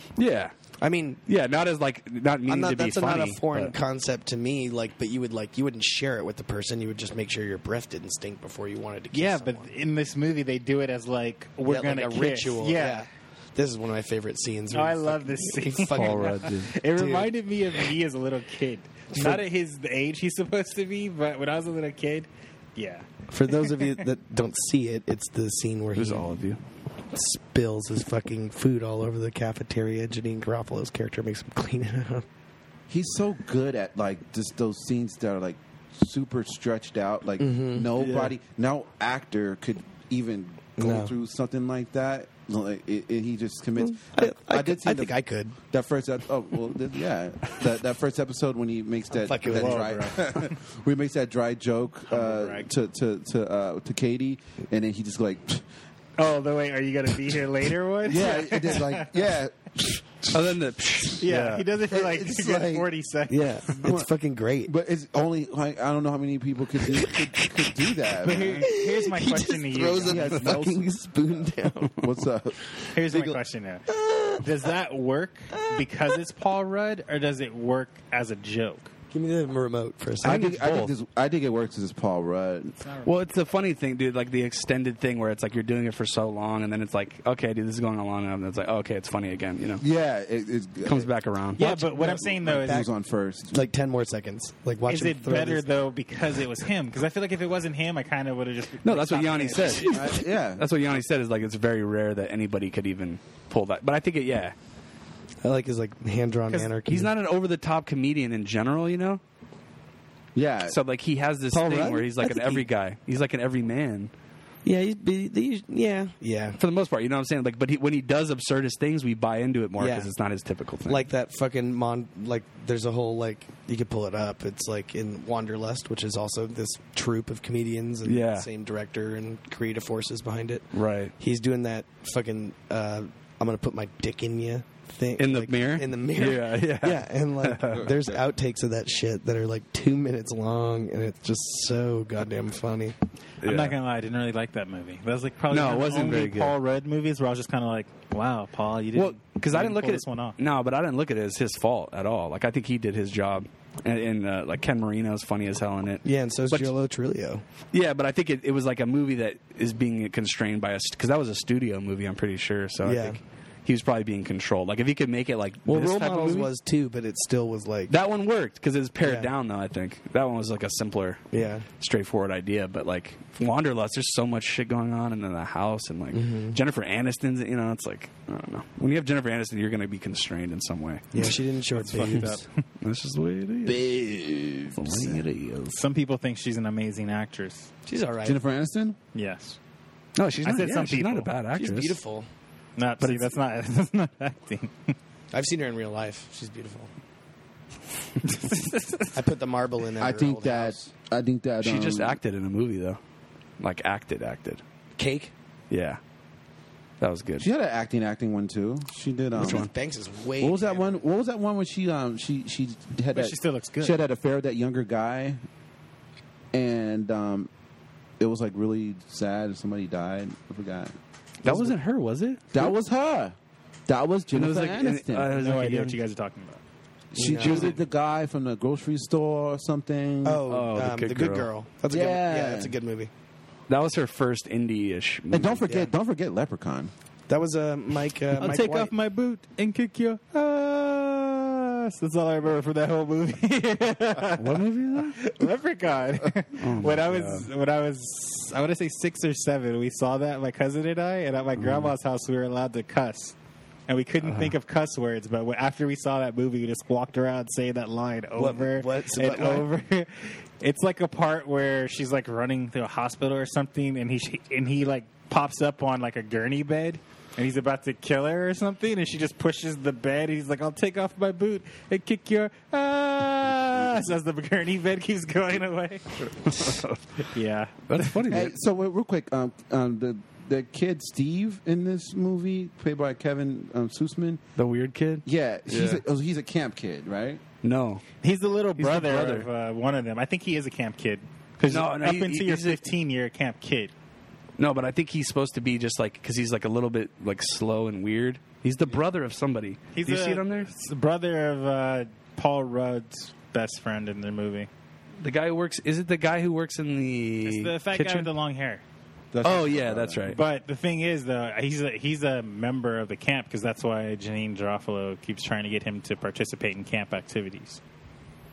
Yeah, I mean, yeah. Not as like not meaning I'm to not. be That's funny. not a foreign but- concept to me. Like, but you would like you wouldn't share it with the person. You would just make sure your breath didn't stink before you wanted to. kiss Yeah, someone. but in this movie, they do it as like we're Yeah, like gonna a kiss. ritual. Yeah. This is one of my favorite scenes. Oh, where I he love this fucking- he scene. fucking- Paul Rudd did. It reminded me of me as a little kid. Not at his the age he's supposed to be, but when I was a little kid, yeah. For those of you that don't see it, it's the scene where There's he all of you. spills his fucking food all over the cafeteria. Janine Garofalo's character makes him clean it up. He's so good at like just those scenes that are like super stretched out. Like Mm-hmm. nobody, no actor could even go No. Mm, through something like that. Like it, it- he just commits. I, I, did. See I the- think I could. That first, ep- oh well, th- yeah, that, that first episode when he makes that, fucking that with you, dry, we makes that dry joke Humble uh, brag. to to to uh, to Katie, and then he just like, Oh, the way are you gonna be here later? One. yeah, and then like yeah, Oh, then the yeah, He does it for like, It's a good like- forty seconds. Yeah, it's fucking great. but it's only like I don't know how many people could do, could, could do that. But here, man. here's my question to you. a guys. fucking spoon down. What's up? Here's my question now. Does that work because it's Paul Rudd, or does it work as a joke? Give me the remote for a I second. think I think, this, I think it works as Paul Rudd. well, it's the funny thing, dude. Like the extended thing where it's like you're doing it for so long, and then it's like, okay, dude, this is going on long enough. And it's like, oh, okay, it's funny again. You know, Yeah, it, it comes back around. Yeah, but what I'm saying though Who's is, on first? like ten more seconds. Like watch. is him it throw better this- though because it was him? Because I feel like if it wasn't him, I kind of would have just. No, that's what Yanni stopped saying said. it. I- yeah, That's what Yanni said is like it's very rare that anybody could even pull that. But I think it, yeah, I like his like hand drawn 'Cause anarchy. he's not an over the top comedian in general, you know. yeah. So like he has this Paul thing Rudd? where he's I like an think he- every guy. He's like an every man. Yeah, he's, be- they- yeah, yeah. for the most part. You know what I'm saying? Like, but he, when he does absurdist things, we buy into it more Yeah. because it's not his typical thing. Like that fucking mon. Like there's a whole like you could pull it up. It's like in Wanderlust, which is also this troupe of comedians and Yeah. same director and creative forces behind it. right? He's doing that fucking. Uh, I'm gonna put my dick in you thing In the like, mirror? In the mirror. Yeah, yeah. yeah. And like, there's outtakes of that shit that are like two minutes long, and it's just so goddamn funny. I'm Yeah. not gonna lie, I didn't really like that movie. That was like probably No, one it of the wasn't only very good. Paul Rudd movies where I was just kind of like, wow, Paul, you didn't. Well, because I you didn't look pull at this it. one off. No, but I didn't look at it as his fault at all. Like I think he did his job, and, and uh, like Ken Marino's funny as hell in it. Yeah, and so's But- Jolo Trillo. yeah. But I think it, it was like a movie that is being constrained by us because that was a studio movie. I'm pretty sure. Yeah. So I think he was probably being controlled. Like if he could make it like Well, this Role type of Models movie- was too, but it still was like that one worked because it was pared Yeah. down though. I think that one was like a simpler. yeah. straightforward idea, but like Wanderlust, there's so much shit going on in the house, and like Jennifer Aniston's, you know, it's like I don't know. When you have Jennifer Aniston, you're going to be constrained in some way. Yeah, she didn't show her boobs. That's just the way it is. Babes. The way it is. Some people think she's an amazing actress. She's all right. Jennifer Aniston. Yes. No, she's I not. said yeah, some she's not a people. bad actress. She's beautiful. Not, but see, that's not that's not acting. I've seen her in real life. She's beautiful. I put the marble in. At I her think old that. house. I think that She um, just acted in a movie though, like acted, acted. cake. Yeah, that was good. She had an acting acting one too. She did. Um, Which Banks is way. What was that better. one? What was that one when she um she she had But that she still looks good. She had that affair with that younger guy, and um, it was like really sad. and Somebody died. I forgot. that wasn't her, was it? That was her. That was And Jennifer Aniston. uh, it was No like idea again- what you guys are talking about. she No. she was with the guy from the grocery store or something. Oh, Oh, The um, Good the good Girl. girl. That's a good. Yeah. Yeah, that's a good movie. that was her first indie-ish. Movie. and don't forget, yeah. don't forget Leprechaun. That was uh, Mike. Uh, I'll Mike take White. off my boot and kick your ass. That's all I remember from that whole movie. what movie is that? Leprechaun. Oh when I was God. when I was I want to say six or seven, we saw that my cousin and I, and at Mm. my grandma's house, we were allowed to cuss, and we couldn't Uh-huh. think of cuss words. But when, after we saw that movie, we just walked around saying that line over what's- and what line? over. It's like a part where she's like running through a hospital or something, and he she- and he like pops up on like a gurney bed. And he's about to kill her or something, and she just pushes the bed. He's like, "I'll take off my boot and kick your ass." As the gurney bed keeps going away. yeah, That's funny. Hey, dude. so wait, real quick, um, um, the the kid Steve in this movie, played by Kevin um, Sussman. The weird kid. Yeah, he's Yeah. a, oh, he's a camp kid, right? No, he's the little the brother, brother. of uh, one of them. I think he is a camp kid. Because No, no, up he- until he- you're he's a- 15, you're a camp kid. No, but I think he's supposed to be just like because he's like a little bit like slow and weird. He's the brother of somebody. He's Do you a- see it on there? it's the brother of uh, Paul Rudd's best friend in the movie. The guy who works is it the guy who works in the It's the fat guy kitchen? with the long hair. That's oh yeah, that's right. But the thing is, though, he's a, he's a member of the camp because that's why Janine Garofalo keeps trying to get him to participate in camp activities.